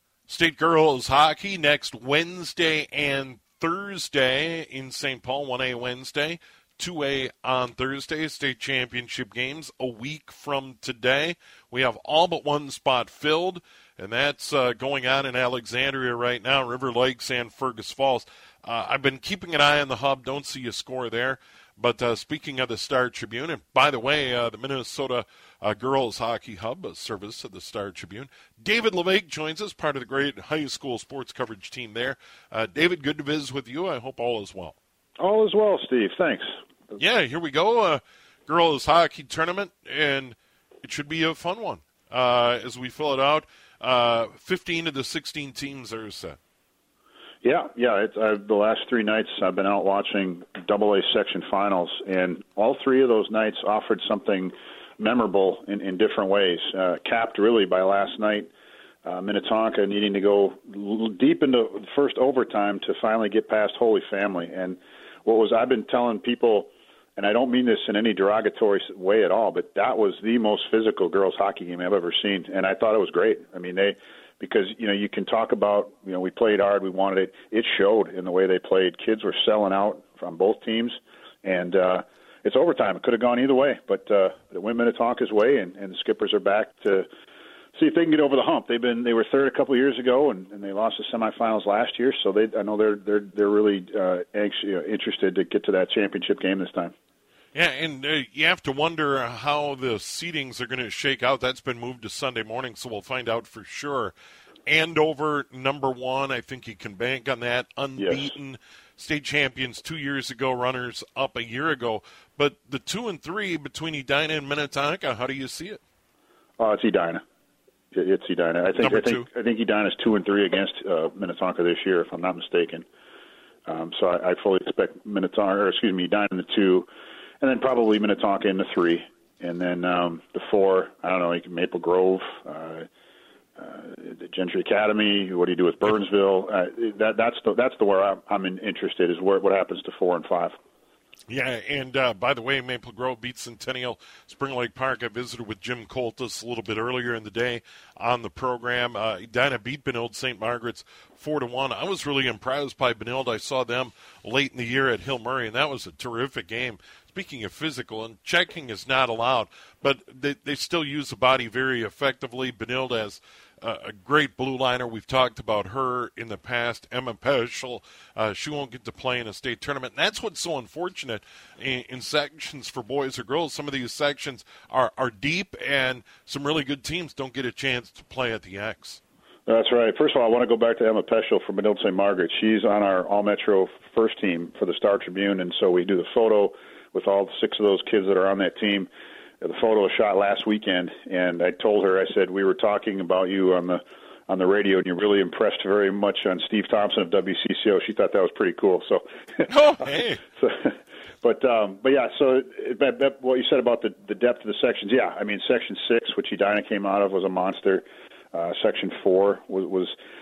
State girls hockey next Wednesday and Thursday in St. Paul, 1A Wednesday, 2A on Thursday. State championship games a week from today. We have all but one spot filled, and that's uh, going on in Alexandria right now, River Lakes and Fergus Falls. Uh, I've been keeping an eye on the hub. Don't see a score there. But uh, speaking of the Star Tribune, and by the way, uh, the Minnesota uh, Girls Hockey Hub, a service of the Star Tribune, David La Vaque joins us, part of the great high school sports coverage team there. Uh, David, good to visit with you. I hope all is well. All is well, Steve. Thanks. Yeah, here we go. Uh, girls Hockey Tournament, and it should be a fun one uh, as we fill it out. 15 of the 16 teams are set. Yeah, yeah. It's, uh, the last three nights I've been out watching Double A section finals, and all three of those nights offered something memorable in, in different ways. Uh, capped really by last night, uh, Minnetonka needing to go deep into first overtime to finally get past Holy Family. And what was I've been telling people, and I don't mean this in any derogatory way at all, but that was the most physical girls hockey game I've ever seen, and I thought it was great. I mean they because you know you can talk about you know we played hard, we wanted it. It showed in the way they played. Kids were selling out from both teams, and uh, it's overtime. It could have gone either way, but uh, it went Minnetonka's way, and, and the Skippers are back to see if they can get over the hump. They've been they were third a couple of years ago, and, and they lost the semifinals last year. So they I know they're they're they're really uh, anxious, you know, interested to get to that championship game this time. Yeah, and uh, you have to wonder how the seedings are going to shake out. That's been moved to Sunday morning, so we'll find out for sure. Andover, number one, I think you can bank on that. Unbeaten, yes. state champions two years ago, runners up a year ago. But the two and three between Edina and Minnetonka, how do you see it? Uh, it's Edina. It's Edina. I think number I think two. I think Edina's two and three against uh, Minnetonka this year, if I'm not mistaken. Um, so I, I fully expect Minnetonka, or excuse me, Edina in the two and then probably Minnetonka in the three, and then um, the four. I don't know, like Maple Grove, uh, uh, the Gentry Academy. What do you do with Burnsville? Uh, that that's the that's the where I'm, I'm interested is where what happens to four and five. Yeah, and uh, by the way, Maple Grove beat Centennial Spring Lake Park. I visited with Jim Coltis a little bit earlier in the day on the program. Uh, Edina beat Benilde St. Margaret's four to one. I was really impressed by Benilde. I saw them late in the year at Hill Murray, and that was a terrific game speaking of physical, and checking is not allowed, but they, they still use the body very effectively. Benilde has uh, a great blue liner. We've talked about her in the past. Emma Peschel, uh, she won't get to play in a state tournament. And that's what's so unfortunate in, in, sections for boys or girls. Some of these sections are, are deep, and some really good teams don't get a chance to play at the X. That's right. First of all, I want to go back to Emma Peschel from Benilde St. Margaret. She's on our All Metro first team for the Star Tribune, and so we do the photo with all six of those kids that are on that team. The photo was shot last weekend, and I told her, I said, we were talking about you on the on the radio, and you really impressed very much on Steve Thompson of WCCO. She thought that was pretty cool. So, oh, hey. so, but um, but yeah, so that, that, what you said about the the depth of the sections, yeah, I mean, section six, which Edina came out of, was a monster. Uh, section four was was